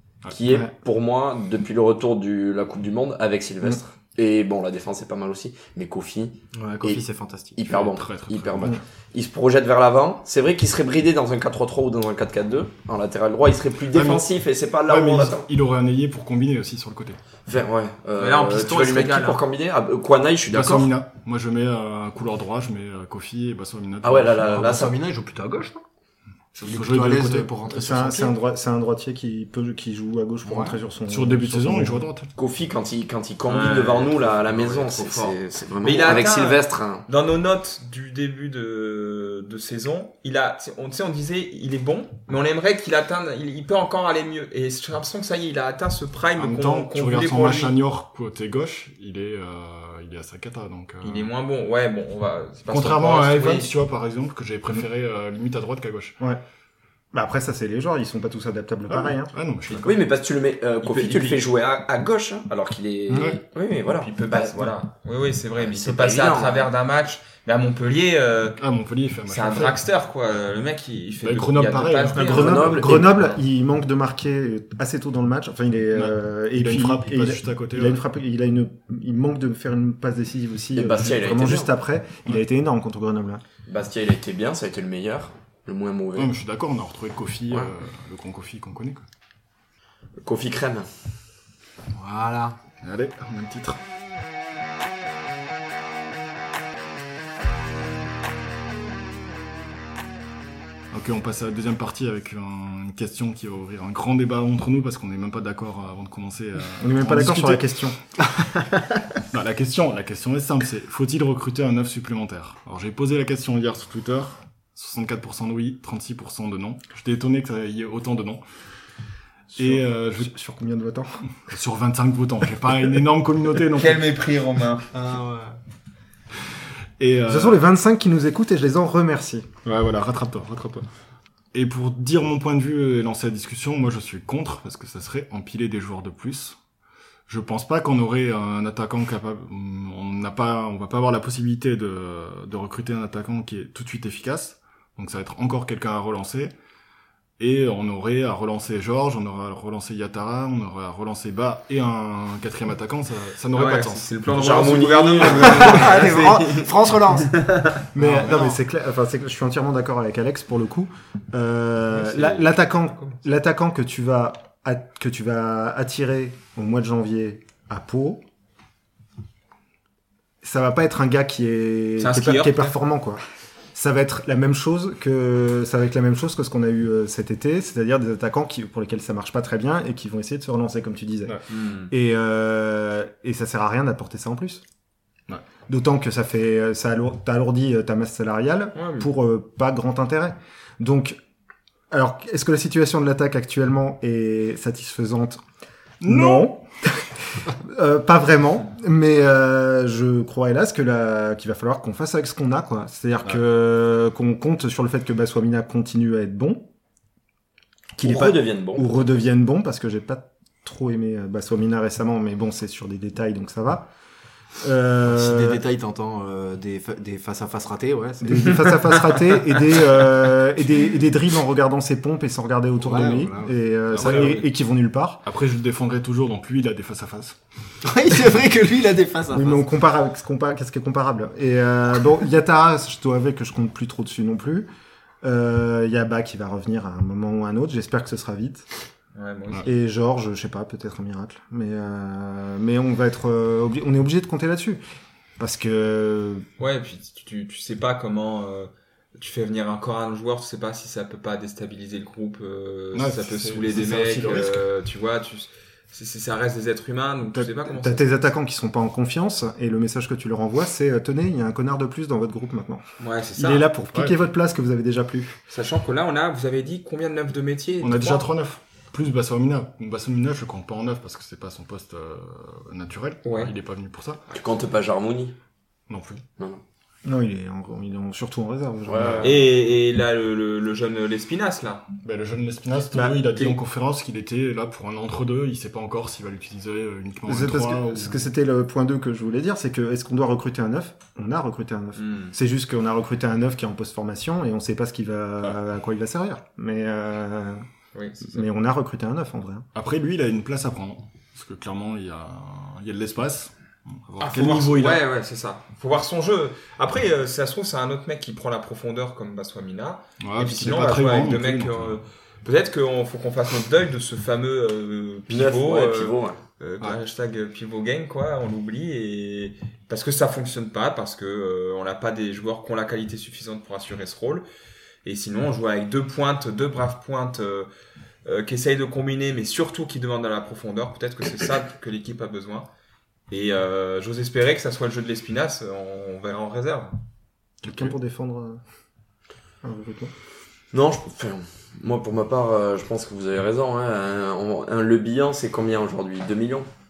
qui est Ouais. pour moi, depuis le retour de la Coupe du Monde, avec Sylvestre. Mm. Et bon, la défense est pas mal aussi. Mais Kofi, Ouais, Et- Kofi, c'est fantastique. Mm. hyper bon. Très, très, hyper très bon. Il se projette vers l'avant. C'est vrai qu'il serait bridé dans un 4-3-3 ou dans un 4-4-2. En latéral droit, il serait plus mais- défensif et c'est pas là Ouais, où mais on il- l'attend. il aurait un ailier pour combiner aussi sur le côté. Enfin, ouais. Euh, Mais là, en piston, tu il vas lui se mettre qui régale, pour hein. combiner ah, euh, Kouanaï, je suis Bah, d'accord. Bassormina. Moi, je mets euh, couloir droit, je mets euh, Kofi et Bassormina. Ah ouais, là, là, là, ça. bah, Samina, il joue plutôt à gauche, non Il est Faut plutôt à jouer de l'aise côté. pour rentrer C'est sur un, son c'est pied. un droi- c'est un droitier qui, peut, qui joue à gauche pour Ouais. rentrer sur son. Sur le début de sur saison, son- il joue à droite. Kofi, quand il, quand il combine Ouais. devant nous là, à la Ouais, maison, trop c'est- fort. c'est c'est vraiment. Mais il a Avec atteint- Sylvestre, hein. Dans nos notes du début de, de saison, il a, on, tu sais, on disait il est bon, mais on aimerait qu'il atteigne, il, il peut encore aller mieux. Et j'ai l'impression que ça y est, il a atteint ce prime En même qu'on- temps, qu'on tu voulait regardes son pour lui. match à Niort côté gauche, il est, euh, il est à Sakata. Donc, euh, Il est moins bon. Ouais, bon, on va. c'est pas Contrairement son poste, à oui. Evans, tu vois, par exemple, que j'avais préféré euh, limite à droite qu'à gauche. Bah après, ça, c'est les joueurs, ils sont pas tous adaptables pareil. Hein. Ah non, mais je suis d'accord. Oui, mais parce que tu le mets, euh, Il Kofi, peut- tu il le peut- fais jouer à, à gauche, hein, alors qu'il est. Ouais. Oui, oui, voilà. Il peut Bah, passer, voilà. Oui, oui, c'est vrai. Mais il c'est peut pas passer à évident, hein. travers d'un match. Mais à Montpellier, euh, Ah, Montpellier, il fait un match. c'est un parfait. dragster, quoi. Le mec, il, il fait. Bah, deux- Grenoble, il y a deux pareil, passes, hein. mais- Grenoble Grenoble, et- Grenoble, il manque de marquer assez tôt dans le match. Enfin, il est. Ouais. euh, et Il a puis, une frappe, et il passe a- juste à côté. Il a une ouais. frappe, il a une, il manque de faire une passe décisive aussi. Et Bastia, euh, il a vraiment été juste après, il a été énorme contre Grenoble. hein. Bastia, il a été bien, ça a été le meilleur, le moins mauvais. Non, Mm. mais je suis d'accord, on a retrouvé Kofi, Ouais. euh, le grand Kofi qu'on connaît. Quoi. Kofi Crème. Voilà. Allez, on a le titre. Ok, on passe à la deuxième partie avec un- une question qui va ouvrir un grand débat entre nous parce qu'on n'est même pas d'accord euh, avant de commencer. à On n'est même en pas d'accord sur discuter. la question. Non, la question, la question est simple, c'est faut-il recruter un neuf supplémentaire Alors j'ai posé la question hier sur Twitter, 64% de oui, 36% de non. J'étais étonné qu'il y ait autant de non. Et euh, je- Sur combien de votants sur 25 votants, j'ai pas une énorme communauté non plus. Quel mépris, Romain. Ah, Et, euh, Ce sont les 25 qui nous écoutent et je les en remercie. Ouais, voilà, rattrape-toi, rattrape-toi. Et pour dire mon point de vue et lancer la discussion, moi je suis contre parce que ça serait empiler des joueurs de plus. Je pense pas qu'on aurait un attaquant capable. On n'a pas, on va pas avoir la possibilité de, de recruter un attaquant qui est tout de suite efficace. Donc ça va être encore quelqu'un à relancer. Et on aurait à relancer Georges, on aurait à relancer Yatara, on aurait à relancer Ba et un quatrième attaquant, ça, ça n'aurait Ouais, pas de c'est- sens. C'est le plan de Jarmouni. relance du gouvernement. Allez, Fran- France relance. Mais Ah, non, mais mais non. c'est clair. Enfin, c'est que je suis entièrement d'accord avec Alex pour le coup. Euh, Ouais, c'est- la- l'attaquant, l'attaquant que tu vas at- que tu vas attirer au mois de janvier à Pau, ça va pas être un gars qui est, C'est un qui, est per- skieur, qui est quoi. performant quoi. Ça va être la même chose que ça va être la même chose que ce qu'on a eu euh, cet été, c'est-à-dire des attaquants qui, pour lesquels ça marche pas très bien et qui vont essayer de se relancer comme tu disais. Ouais. Hmm. Et, euh, et ça sert à rien d'apporter ça en plus. Ouais. D'autant que ça fait, euh, ça alour- t'as alourdi euh, ta masse salariale Ouais, mais- pour euh, pas grand intérêt. Donc, alors, est-ce que la situation de l'attaque actuellement est satisfaisante Non. Euh, pas vraiment, mais euh, je crois hélas que la... qu'il va falloir qu'on fasse avec ce qu'on a, quoi. C'est-à-dire Ouais. que qu'on compte sur le fait que Baswamina continue à être bon, Qu'il qu'il est pas redevienne bon. ou redeviennent bons parce que j'ai pas trop aimé euh, Bassomina récemment, mais bon, c'est sur des détails donc ça va. Si des Euh, détails, t'entends euh, des, fa- des face-à-face ratés, ouais. c'est- des, des face à face ratés et des, euh, et des et des dribbles en regardant ses pompes et sans regarder autour Voilà, de lui voilà. Ah, et, euh, ça- Après, et- oui. et qui vont nulle part. Après, je le défendrai toujours, donc lui il a des face à face. Oui, c'est vrai que lui, il a des face-à-face. Oui, mais on compare avec ce qu'on parle, qu'est-ce qui est comparable. Et euh, bon, Yatara, je dois avouer que je compte plus trop dessus non plus. Euh, Yaba qui va revenir à un moment ou à un autre, j'espère que ce sera vite. Ouais, moi aussi. Et Georges, je sais pas, peut-être un miracle, mais euh, mais on va être euh, obli- on est obligé de compter là-dessus parce que Ouais, et puis tu, tu, tu sais pas comment euh, tu fais venir encore un joueur, tu sais pas si ça peut pas déstabiliser le groupe, euh, Ouais, si ça peut c'est- saouler c'est des ça aussi mecs, le risque. euh, tu vois, tu, c'est- c'est- ça reste des êtres humains, donc tu t'as sais pas comment t'as ça tes attaquants qui sont pas en confiance et le message que tu leur envoies c'est euh, tenez, il y a un connard de plus dans votre groupe maintenant. Ouais, c'est Il ça. est là pour piquer Ouais. votre place que vous avez déjà plus. Sachant que là, on a, vous avez dit combien de neuf de métier On a déjà 3-9. Plus Bassamina. Bassamina, je compte pas en 9 parce que c'est pas son poste euh, naturel. Ouais. Il est pas venu pour ça. Tu comptes pas Jarmouni. Non plus. Non, il est, en, il est en- surtout en réserve. genre. Et, et là, le, le, le jeune Lespinas, là. Ben, le jeune Lespinas, Bah, oui, il a dit t'es- en conférence qu'il était là pour un entre-deux. Il sait pas encore s'il va l'utiliser euh, uniquement en C'est parce 3 que, ou... ce que c'était le point 2 que je voulais dire, c'est que est-ce qu'on doit recruter un neuf On a recruté un neuf. Hmm. C'est juste qu'on a recruté un neuf qui est en post-formation et on sait pas ce qui va, à quoi il va servir. Mais, euh, Oui, c'est ça. mais on a recruté un neuf en vrai. Après, lui, il a une place à prendre. Parce que clairement, il y a, il y a de l'espace. À voir Ah, quel faut voir niveau son- il a. Ouais, ouais, c'est ça. Faut voir son jeu. Après, euh, si ça se trouve, c'est un autre mec qui prend la profondeur comme Baswamina. Ouais, puis et puis il Ah, est sinon, on pas va très jouer avec grand deux non plus, mecs. donc, euh, Peut-être qu'il faut qu'on fasse notre deuil de ce fameux euh, Neuf, pivot, ouais, euh, pivot, ouais. euh, Ouais. hashtag pivot gang, quoi. On l'oublie et parce que ça fonctionne pas, parce que euh, on n'a pas des joueurs qui ont la qualité suffisante pour assurer ce rôle. Et sinon, on joue avec deux pointes, deux braves pointes euh, euh, qui essayent de combiner, mais surtout qui demandent de la profondeur. Peut-être que c'est ça que l'équipe a besoin. Et euh, j'ose espérer que ça soit le jeu de l'espinasse. On, on verra en réserve. Quelqu'un pour défendre euh, un recrutement Non, je, enfin, moi pour ma part, euh, je pense que vous avez raison. Hein. Un, on- un Le bilan, c'est combien aujourd'hui 2 millions